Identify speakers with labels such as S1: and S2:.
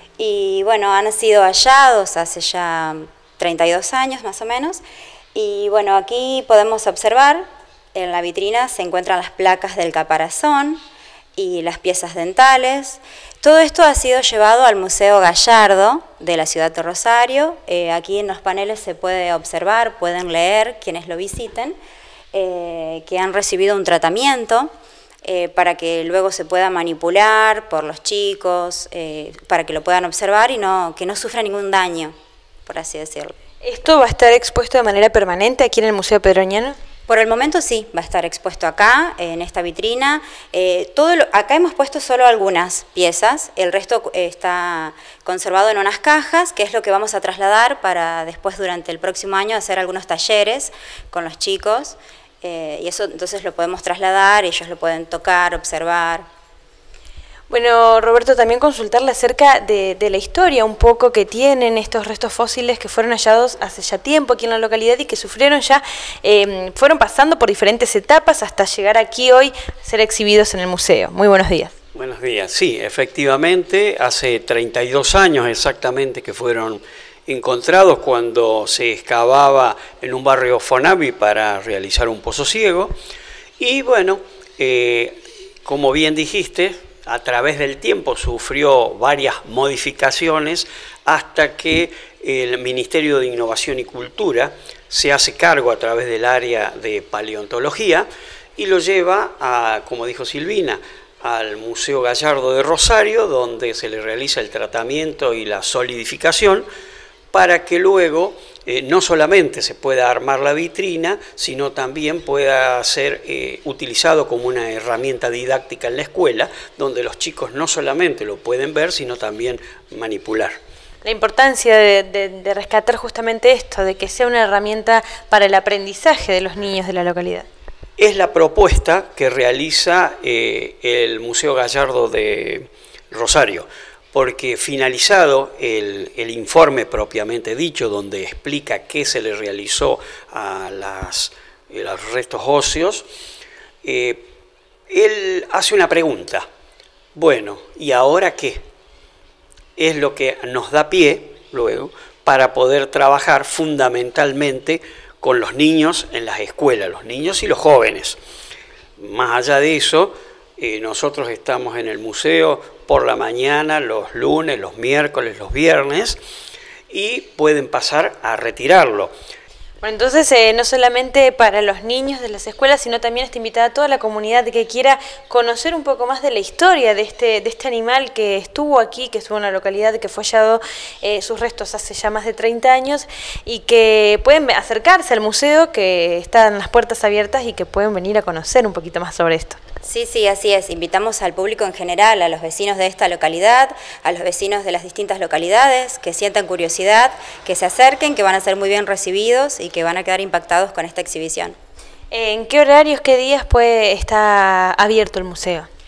S1: Y bueno, han sido hallados hace ya 32 años más o menos. Y bueno, aquí podemos observar, en la vitrina se encuentran las placas del caparazón y las piezas dentales. Todo esto ha sido llevado al Museo Gallardo de la ciudad de Rosario. Eh, aquí en los paneles se puede observar, pueden leer quienes lo visiten, eh, que han recibido un tratamiento eh, para que luego se pueda manipular por los chicos, para que lo puedan observar y no, que no sufra ningún daño, por así decirlo.
S2: ¿Esto va a estar expuesto de manera permanente aquí en el Museo Pedroñano?
S1: Por el momento sí, va a estar expuesto acá, en esta vitrina. Eh, todo acá hemos puesto solo algunas piezas, el resto está conservado en unas cajas, que es lo que vamos a trasladar para después durante el próximo año hacer algunos talleres con los chicos. Eh, y eso entonces lo podemos trasladar, ellos lo pueden tocar, observar.
S2: Bueno, Roberto, también consultarle acerca de, la historia un poco que tienen estos restos fósiles que fueron hallados hace ya tiempo aquí en la localidad y que sufrieron ya, em, fueron pasando por diferentes etapas hasta llegar aquí hoy a ser exhibidos en el museo. Muy buenos días.
S3: Buenos días, sí, efectivamente, hace 32 años exactamente que fueron encontrados cuando se excavaba en un barrio Fonavi para realizar un pozo ciego. Y bueno, eh, como bien dijiste, a través del tiempo sufrió varias modificaciones hasta que el Ministerio de Innovación y Cultura se hace cargo a través del área de paleontología y lo lleva a, como dijo Silvina, al Museo Gallardo de Rosario, donde se le realiza el tratamiento y la solidificación para que luego eh, no solamente se pueda armar la vitrina, sino también pueda ser eh, utilizado como una herramienta didáctica en la escuela, donde los chicos no solamente lo pueden ver, sino también manipular.
S2: La importancia de, rescatar justamente esto, de que sea una herramienta para el aprendizaje de los niños de la localidad.
S3: Es la propuesta que realiza eh, el Museo Gallardo de Rosario porque finalizado el, informe propiamente dicho, donde explica qué se le realizó a, eh, los restos óseos, eh, él hace una pregunta. Bueno, ¿y ahora qué? Es lo que nos da pie, luego, para poder trabajar fundamentalmente con los niños en las escuelas, los niños y los jóvenes. Más allá de eso, eh, nosotros estamos en el museo por la mañana, los lunes, los miércoles, los viernes, y pueden pasar a retirarlo.
S2: Bueno, entonces eh, no solamente para los niños de las escuelas, sino también está invitada a toda la comunidad que quiera conocer un poco más de la historia de este, de este animal que estuvo aquí, que estuvo en la localidad, que fue hallado eh, sus restos hace ya más de 30 años y que pueden acercarse al museo, que están las puertas abiertas y que pueden venir a conocer un poquito más sobre esto.
S1: Sí, sí, así es. Invitamos al público en general, a los vecinos de esta localidad, a los vecinos de las distintas localidades, que sientan curiosidad, que se acerquen, que van a ser muy bien recibidos y que van a quedar impactados con esta exhibición.
S2: ¿En qué horarios, qué días puede estar abierto el museo?